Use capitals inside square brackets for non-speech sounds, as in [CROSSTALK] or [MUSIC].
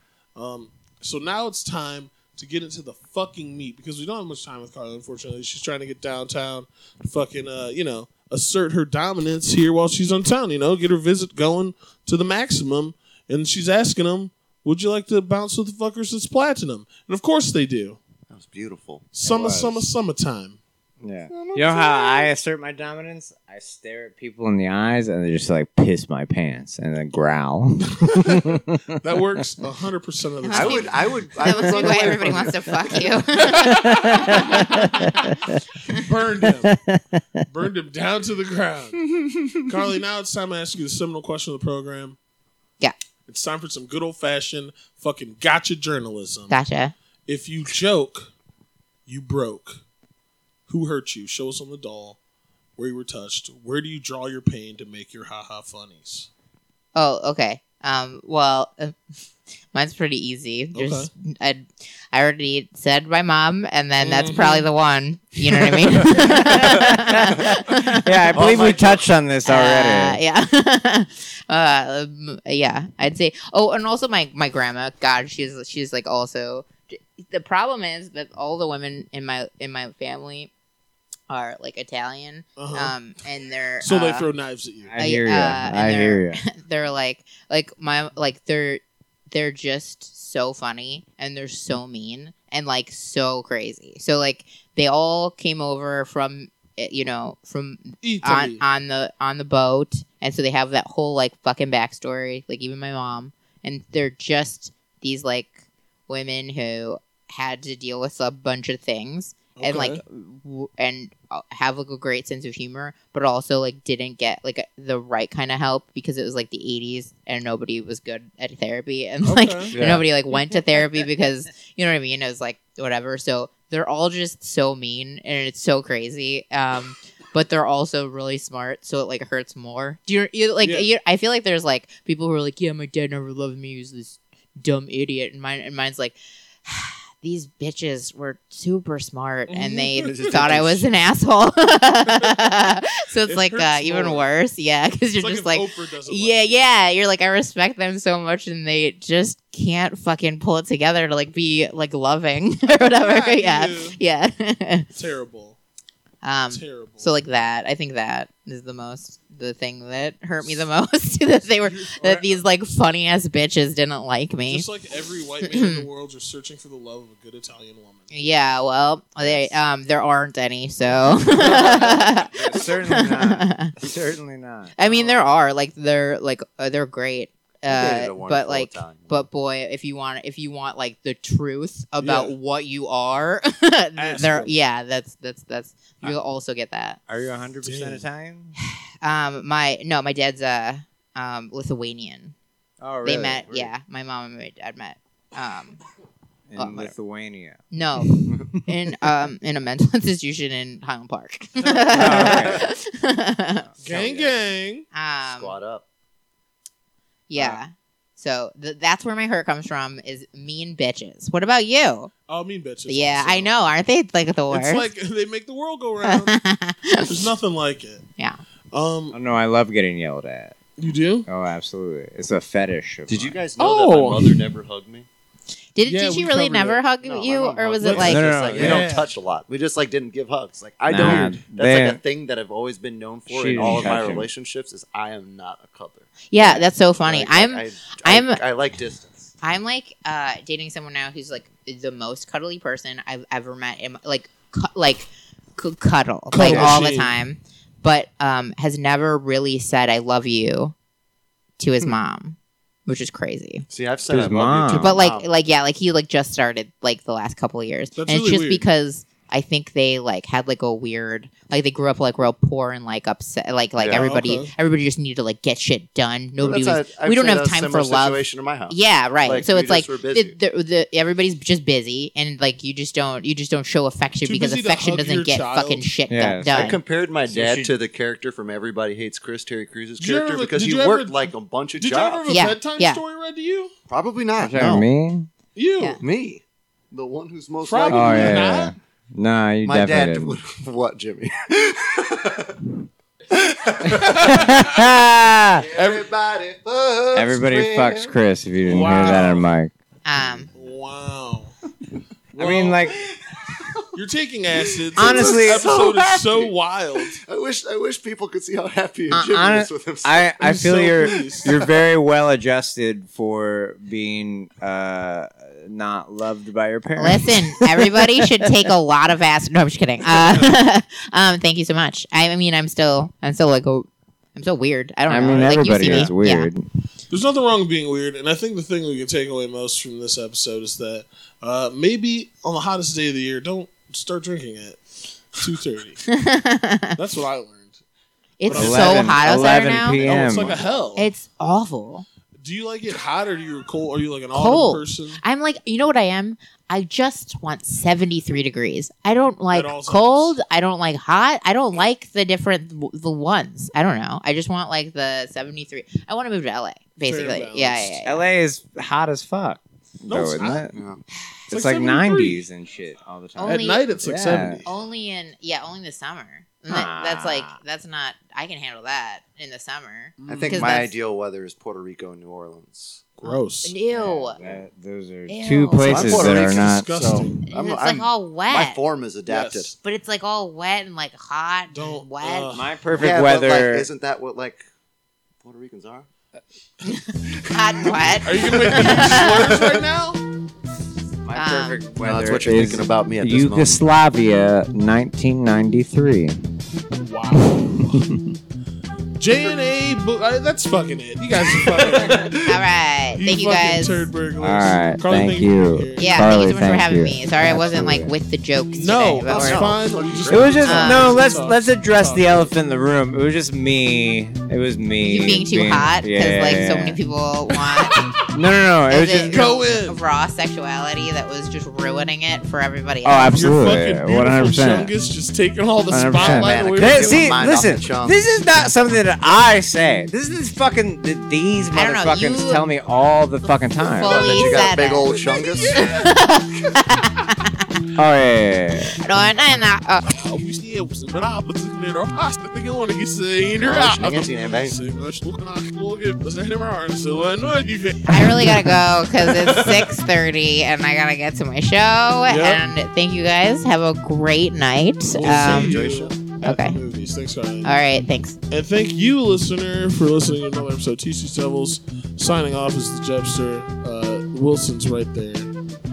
Um, so now it's time to get into the fucking meat because we don't have much time with Carla. Unfortunately, she's trying to get downtown. to Fucking, uh, you know, assert her dominance here while she's on town. You know, get her visit going to the maximum. And she's asking them, "Would you like to bounce with the fuckers that's platinum?" And of course they do. That was beautiful. Summer, was. summer, summertime. Yeah. You know how I assert my dominance? I stare at people in the eyes and they just like piss my pants and then growl. That works 100% of the I time. would. I would. I That would must be run why away everybody from wants to fuck you. burned him. burned him down to the ground. Carly, now it's time I ask you the seminal question of the program. Yeah. It's time for some good old fashioned fucking gotcha journalism. [LAUGHS] Gotcha. If you joke, you broke. Who hurt you? Show us on the doll where you were touched. Where do you draw your pain to make your haha funnies? Oh, okay. Um, well, [LAUGHS] uh, mine's pretty easy. Just I, I already said my mom, and then that's Mhm. probably the one. You know what [LAUGHS] I mean? [LAUGHS] yeah, I believe we touched on this already. Uh, yeah. [LAUGHS] uh, um, yeah, I'd say. Oh, and also my my grandma. God, she's she's like also. The problem is that all the women in my in my family are like Italian, Uh-huh. um, and they're so they uh, throw knives at you. I hear you. uh, and I they're- hear [LAUGHS] you. they're like like my like they're they're just so funny and they're so mean and like so crazy so like they all came over from eh, you know from on Italy. on the on the boat and so they have that whole like fucking backstory like even my mom and they're just these like women who had to deal with a bunch of things and Okay. like w- and uh, have like a great sense of humor but also like didn't get like a- the right kind of help because it was like the 80s and nobody was good at therapy and like Okay. [LAUGHS] and nobody like went to therapy because you know what i mean it was like whatever so they're all just so mean and it's so crazy um but they're also really smart so it like hurts more do you, you like Yeah. you, i feel like there's like people who are like yeah my dad never loved me he was this dumb idiot and mine and mine's like [SIGHS] these bitches were super smart and [LAUGHS] they Mhm. thought I was an asshole. [LAUGHS] so it's It like uh, hurts even more. worse. Yeah, because you're It's just if like, Oprah doesn't like yeah, yeah. You're like, I respect them so much and they just can't fucking pull it together to like be like loving [LAUGHS] or whatever. you. yeah. Yeah. [LAUGHS] you. Terrible. um, Terrible. so like that, I think that is the most the thing that hurt me the most [LAUGHS] that they were that these like funny ass bitches didn't like me. Just like every white man in [LAUGHS] the world, you're searching for the love of a good Italian woman. Yeah, well, they um there aren't any, so [LAUGHS] Certainly not. Certainly not. I mean, there are like they're like uh, they're great, dated uh, a but wonderful like Italian. but boy, if you want if you want like the truth about Yeah. what you are, [LAUGHS] Ask there them. yeah, that's that's that's you'll also get that. Are you 100% Damn. [SIGHS] Italian? Um, my no, my dad's uh um Lithuanian. Oh, really? They met, Really? yeah. My mom and my dad met. Um, In Uh, whatever. Lithuania. [LAUGHS] no, in um in a mental [LAUGHS] institution in Highland Park. Oh, Gang, gang. [LAUGHS] um, Squat up. Yeah. so th- that's where my hurt comes from is mean bitches. What about you? Oh, mean bitches. yeah, also. I know. Aren't they like the worst? It's like [LAUGHS] [LAUGHS] they make the world go round. There's nothing like it. Yeah. Oh, Um, no, I love getting yelled at. you do? Oh, absolutely. It's a fetish. Of Did you mine. guys know Oh. that my mother never hugged me? did, Yeah, did she we really covered never it. hug No, my you, mom or hugged was me. it like No, no, It's like, We Yeah. don't touch a lot. We just like didn't give hugs. Like I Nah, don't. That's they- like a thing that I've always been known for She in all of didn't my touch him. relationships. Is I am not a cuddler. yeah? That's so funny. Like, I'm I, I, I'm- I, like distance. I'm like uh, dating someone now who's like the most cuddly person I've ever met. In, my- like, cu- like c- cuddle, like Cuddle all the machine. time, but um, has never really said "I love you" to Hmm. his mom, which is crazy. See, I've said His I love you mom. too. But like, Oh, Wow. like yeah, like he like just started like the last couple of years, That's and it's really just weird. because I think they like had like a weird like they grew up like real poor and like upset, like like Yeah, everybody okay. everybody just needed to like get shit done. Nobody That's was a- I'd we don't say have that's a time similar for love. Situation in my house. Yeah, right. Like, so we it's like just were busy. the- the- the- everybody's just busy, and like you just don't you just don't show affection Too because busy to affection hug doesn't your get child. fucking shit Yeah, it's done. I compared my So dad she- to the character from Everybody Hates Chris, Terry Crews' Did you character, ever- because did he you ever- worked like a bunch of Did you ever jobs. have a Yeah, bedtime yeah. story read to you? Probably not. Sorry, no. me? You. Yeah. Me. The one who's most Probably likely- Oh yeah. not. Nah, you My definitely dad didn't. would have what, Jimmy? Everybody fucks. [LAUGHS] Everybody Chris. fucks Chris if you didn't Wow. hear that on mic. um, Wow. I mean, [LAUGHS] like, You're taking acid. Honestly, this episode so is so happy. wild. I wish I wish people could see how happy Uh, Jimmy hon- is with himself. I, I I'm feel so you're pleased. you're very well adjusted for being uh, not loved by your parents. listen, everybody should take a lot of acid. No, I'm just kidding. Uh, [LAUGHS] um, thank you so much. I, I mean, I'm still I'm still like a, I'm so weird. I don't. I know. mean, like, you everybody see me. is weird. There's nothing wrong with being weird, and I think the thing we can take away most from this episode is that uh, maybe on the hottest day of the year, don't start drinking at 2:30. Yeah. That's what I learned. it's so 11 hot outside 11 now. p.m. Oh, it's like a hell. It's awful. do you like it hot or do you cold? Are you like an Cold. autumn person? I'm like, you know what I am? I just want 73 degrees. I don't like all times. cold. I don't like hot. I don't like the different the ones. I don't know. I just want like the 73. I want to move to LA, basically. Yeah, balanced. yeah, yeah, yeah. LA is hot as fuck. No, though, it's isn't not. it? Yeah. It's, like 73. 90s and shit all the Only- time. At night, it's like Yeah. 70. Only in yeah, only in the summer. And that- that's like Ah. that's not. I can handle that in the summer. I think 'Cause my that's- ideal weather is Puerto Rico and New Orleans. Gross. Oh, Ew, That- those are Ew. two So I'm places Puerto that are Rican, not. disgusting. it's I'm- like I'm- all My wet, form is adapted. Yes. but it's like all wet and like hot. Don't, and wet. uh, My perfect Yeah, but, weather. like, isn't that what like Puerto Ricans are? hot and wet. Are you gonna make me do slurs right now? my um, perfect No, weather. that's what you're is thinking about me at this moment. Yugoslavia, 1993. Wow. J and A, bo- I- that's fucking it. You guys are [LAUGHS] fucking. [LAUGHS] all right, thank you fucking guys. Turd burglars. All right, Carly, thank for you. being here. Yeah, Carly, thank you so much for thank having you. me. Sorry, I wasn't like Absolutely. with the jokes. No, today, but that's we're- fine. We just- It was just Uh, no. Let's Talk. let's address the Talk. elephant in the room. It was just me. It was me. You being too hot because yeah, like so yeah. many [LAUGHS] people want No, no, no. It was is it just. Go in. raw sexuality that was just ruining it for everybody. Oh, else. Your absolutely. fucking One beautiful hundred percent. Shungus just taking all the 100%. spotlight. away Hey, from Give See, my mind off listen. the chunk. This is not something that I say. This is fucking th- these I don't know, motherfuckers you- tell me all the fucking time. Well, Oh That you said got big it. old chungus. [LAUGHS] Oh, yeah. yeah, yeah. No, and I'm not- oh. Oh, you see, it was a drop, but it's a little hot. I think I wanna get seen here. Oh, she can't see that, babe. So much look like a little bit, but it's in her arms, so I know you can- I really gotta go because [LAUGHS] it's six thirty, and I gotta get to my show. And thank you guys. Have a great night. We'll Um, see Joyce. you at okay. the movies. Thanks, Carly. all right, thanks. And thank you, listener, for listening to another episode of TC Devils. Signing off is the Jebster. Uh, Wilson's right there.